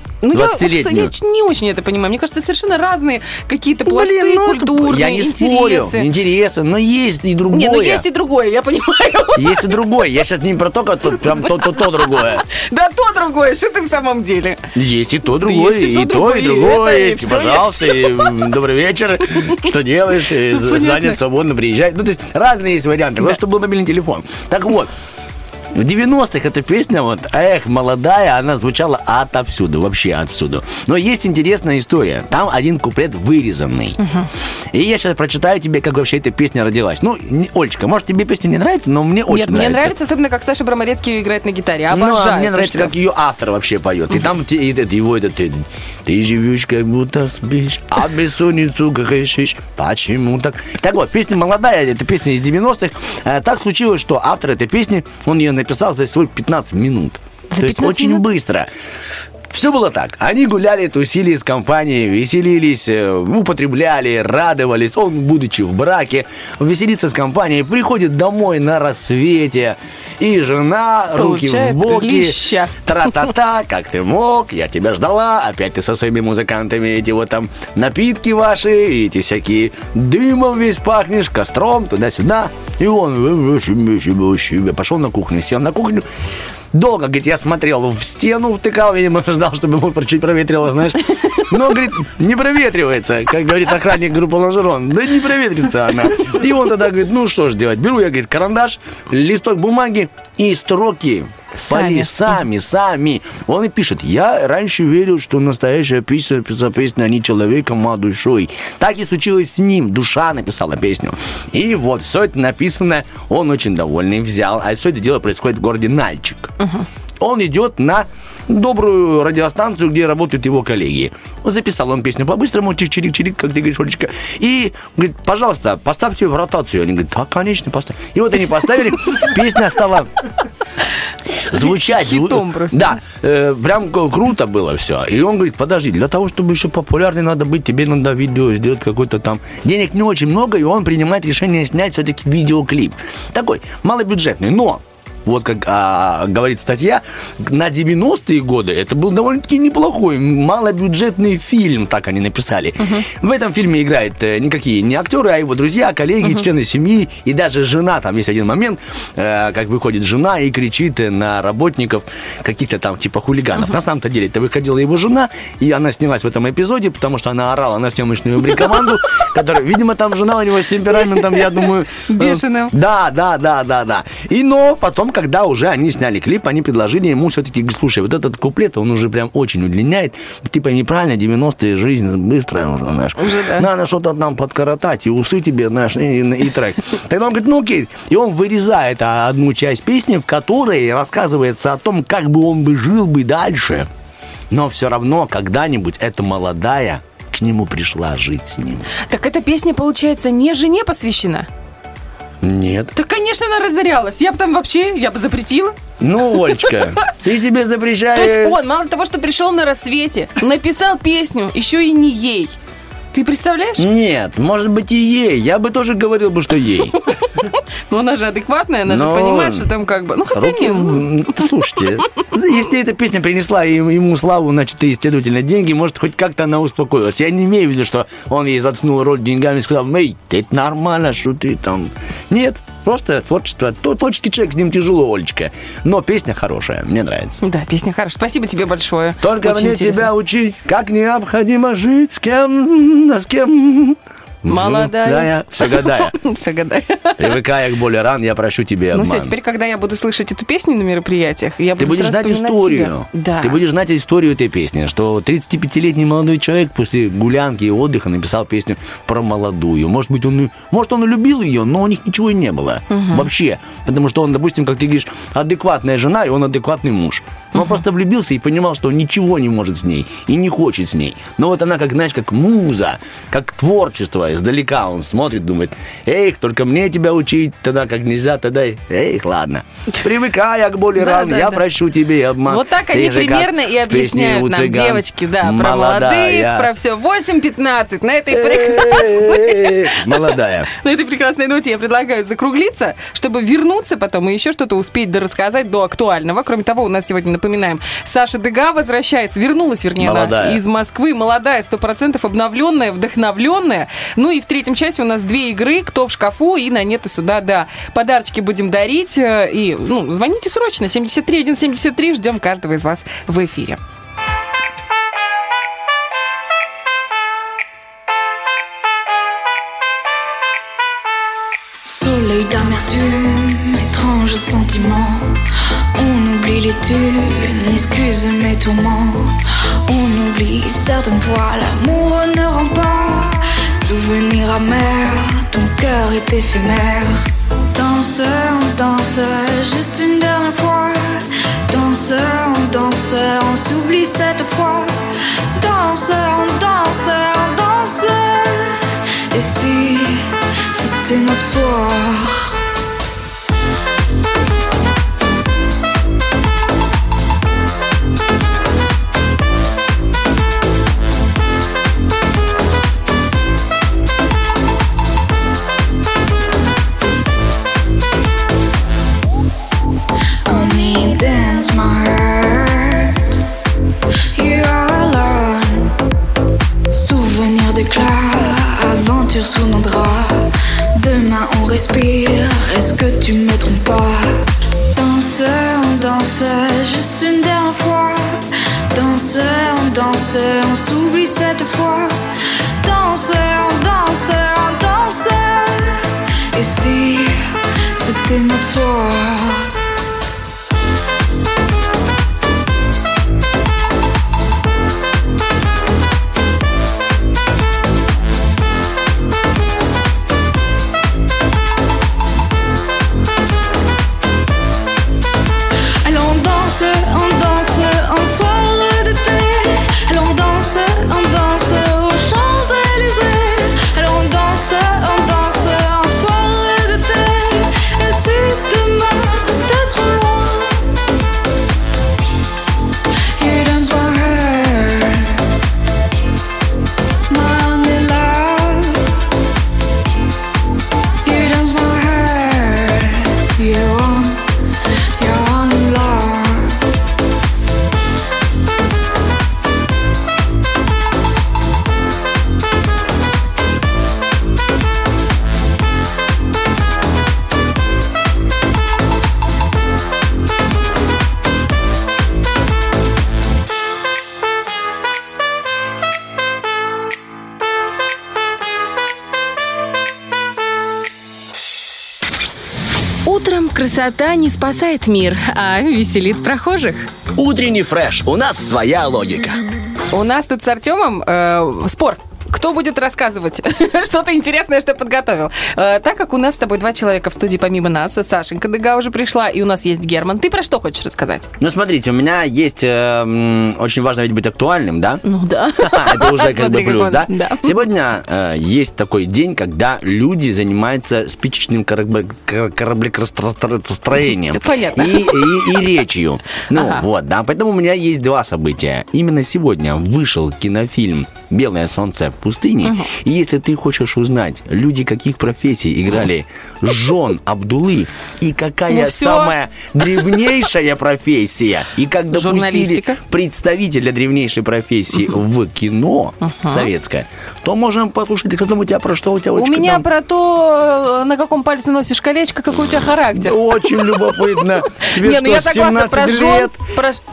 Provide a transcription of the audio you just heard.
Ну, я, 20-летнюю. я не очень это понимаю. Мне кажется, совершенно разные какие-то Блин, пласты ну, это- культурные, Я не интересы. спорю, интересы, но есть и другое. Не, ну есть и другое, я понимаю. Есть и другое. Я сейчас не про то, прям то, то, то другое. Да то другое, что ты в самом деле? Есть и то другое, есть и то и то, другое, и другое и пожалуйста, добрый вечер. Что делаешь? Ну. Занят, свободно, приезжай. Ну, то есть разные есть варианты. Просто был мобильный телефон. Так вот, в 90-х эта песня, вот, эх, молодая, она звучала отовсюду, вообще отсюда. Но есть интересная история. Там один куплет вырезанный. И я сейчас прочитаю тебе, как вообще эта песня родилась. Ну, не- Олечка, может, тебе песня не нравится, но мне очень Нет, мне нравится, особенно как Саша Броморецкий ее играет на гитаре. ну, а Обожаю. мне Ты нравится, что? как ее автор вообще поет. И там и это- его этот... э, Ты живешь, как будто спишь, а бессонницу грешишь. Почему так? Так вот, песня молодая, это песня из 90-х. Э, Так случилось, что автор этой песни, он ее написал за свой 15 минут. За То есть 15 очень минут? быстро. Все было так. Они гуляли, тусили с компанией, веселились, э, употребляли, радовались. Он, будучи в браке, веселится с компанией, приходит домой на рассвете. И жена, руки Получает в боки. леща. Тра-та-та, как ты мог, я тебя ждала. Опять ты со своими музыкантами, эти вот там напитки ваши, эти всякие дымом весь пахнешь, костром, туда-сюда. И он э, пошел на кухню, сел на кухню. Долго, говорит, я смотрел в стену, втыкал, видимо, ждал, чтобы ему чуть проветрило, знаешь. Но, говорит, не проветривается, как говорит охранник группы Лонжерон. Да не проветрится она. И он тогда говорит, ну что ж делать. Беру я, говорит, карандаш, листок бумаги и строки. Сами. Поли- сами, сами. Он и пишет, я раньше верил, что настоящая песня песню не человеком, а душой. Так и случилось с ним. Душа написала песню. И вот, все это написано, он очень довольный, взял. А все это дело происходит в городе Нальчик. Он идет на добрую радиостанцию, где работают его коллеги. Записал он песню по-быстрому, чик-чирик-чирик, как ты говоришь, Олечка. И говорит, пожалуйста, поставьте в ротацию. Они говорят, да, конечно, поставь. И вот они поставили, песня стала звучать. Хитом просто. Да, э, прям круто было все. И он говорит, подожди, для того, чтобы еще популярной надо быть, тебе надо видео сделать какой-то там. Денег не очень много, и он принимает решение снять все-таки видеоклип. Такой малобюджетный, но вот как а, говорит статья, на 90-е годы это был довольно-таки неплохой, малобюджетный фильм, так они написали. В этом фильме играют э, никакие не актеры, а его друзья, коллеги, члены семьи, и даже жена. Там есть один момент, э, как выходит жена и кричит э, на работников каких-то там типа хулиганов. На самом-то деле это выходила его жена, и она снялась в этом эпизоде, потому что она орала на съемочную бригкоманду, которая, видимо, там жена у него с темпераментом, я думаю... Бешеным. да, да, да, да, да. И но потом, когда уже они сняли клип, они предложили ему все-таки, слушай, вот этот куплет, он уже прям очень удлиняет. Типа неправильно, 90-е жизнь быстрая уже, знаешь. Уже да. Надо что-то там подкоротать, и усы тебе, знаешь, и, и- и трек. Тогда он говорит, ну окей. И он вырезает а, одну часть песни, в которой рассказывается о том, как бы он бы жил бы дальше. Но все равно когда-нибудь эта молодая к нему пришла жить с ним. Так эта песня, получается, не жене посвящена? Нет. Так, конечно, она разорялась. Я бы там вообще, я бы запретила. Ну, Олечка, ты себе запрещаешь... То есть он, мало того, что пришел на рассвете, написал песню, еще и не ей. Ты представляешь? Нет, может быть и ей. Я бы тоже говорил бы, что ей. Ну, она же адекватная, она Но- же понимает, что там как бы... Ну, хотя Руки- нет. Слушайте, если эта песня принесла ему славу, значит, и, следовательно, деньги, может, хоть как-то она успокоилась. Я не имею в виду, что он ей заткнул роль деньгами и сказал, эй, это нормально, что ты там... Нет, просто творчество. То- Творческий человек, с ним тяжело, Олечка. Но песня хорошая, мне нравится. Да, песня хорошая. Спасибо тебе большое. Только Очень мне интересно. тебя учить, как необходимо жить, с кем, с кем... Молодая. Да, я все гадая. Все гадаю. Привыкая к боли ран, я прощу тебе Ну обман. все, теперь, когда я буду слышать эту песню на мероприятиях, я буду Ты будешь знать историю. тебя. Да. Ты будешь знать историю этой песни, что 35-летний молодой человек после гулянки и отдыха написал песню про молодую. Может быть, он, и- может, он и любил ее, но у них ничего и не было. Вообще. Потому что он, допустим, как ты говоришь, адекватная жена, и он адекватный муж. Но он просто влюбился и понимал, что он ничего не может с ней и не хочет с ней. Но вот она, как, знаешь, как муза, как творчество. Издалека он смотрит, думает, эх, только мне тебя учить, тогда как нельзя, тогда, эх, ладно. Привыкая к боли Да, ран, да, я да. прощу тебе обман. Вот так они примерно и объясняют нам, девочки, да, про молодых, про все. 8.15 на этой прекрасной... Молодая. На этой прекрасной ноте я предлагаю закруглиться, чтобы вернуться потом и еще что-то успеть дорассказать до актуального. Кроме того, у нас сегодня, напоминаем, Саша Дега возвращается, вернулась, вернее, она Молодая. из Москвы, молодая, сто процентов обновленная, вдохновленная. Ну и в третьем часе у нас две игры, кто в шкафу и на нет и сюда, да. Подарочки будем дарить. И, ну, звоните срочно, 73 173, ждем каждого из вас в эфире. Soleil d'amertume, étrange sentiment. On oublie les thunes, excuse mes tourments. On oublie certaines fois, l'amour ne rend pas. Souvenir amer, ton cœur est éphémère. Danse, on danse, juste une dernière fois. Danse, on on s'oublie cette fois. Danse, on danse, on danse. Et si c'était notre soir? Souvenir d'éclat, aventure sous nos draps. Demain on respire, est-ce que tu me trompes pas? Dansez, on danse, juste une dernière fois. Dansez, on danse, on sourit cette fois. Dansez, on danse, on danse. Et si c'était notre soir? Красота не спасает мир, а веселит прохожих. Утренний фреш. У нас своя логика. У нас тут с Артемом э, спор. Кто будет рассказывать что-то интересное, что подготовил? Э, так как у нас с тобой два человека в студии помимо нас, Сашенька Дыга уже пришла, и у нас есть Герман. Ты про что хочешь рассказать? Ну, смотрите, у меня есть... э, очень важно ведь быть актуальным, да? Ну да. Это уже как бы плюс, да? Сегодня э, есть такой день, когда люди занимаются спичечным корабле- кор- кораблекостроением. Понятно. И, речью. Ну, вот, да. Поэтому у меня есть два события. Именно сегодня вышел кинофильм «Белое солнце пустыни». И если ты хочешь узнать, люди каких профессий играли жен Абдулы, и какая Ну, самая древнейшая профессия, и как допустили представителя древнейшей профессии в кино советское, то можем послушать, там у тебя про что у тебя У меня про то, э, на каком пальце носишь колечко, какой у тебя характер. Очень любопытно. Тебе ну что, я согласна, 17 про жен, лет?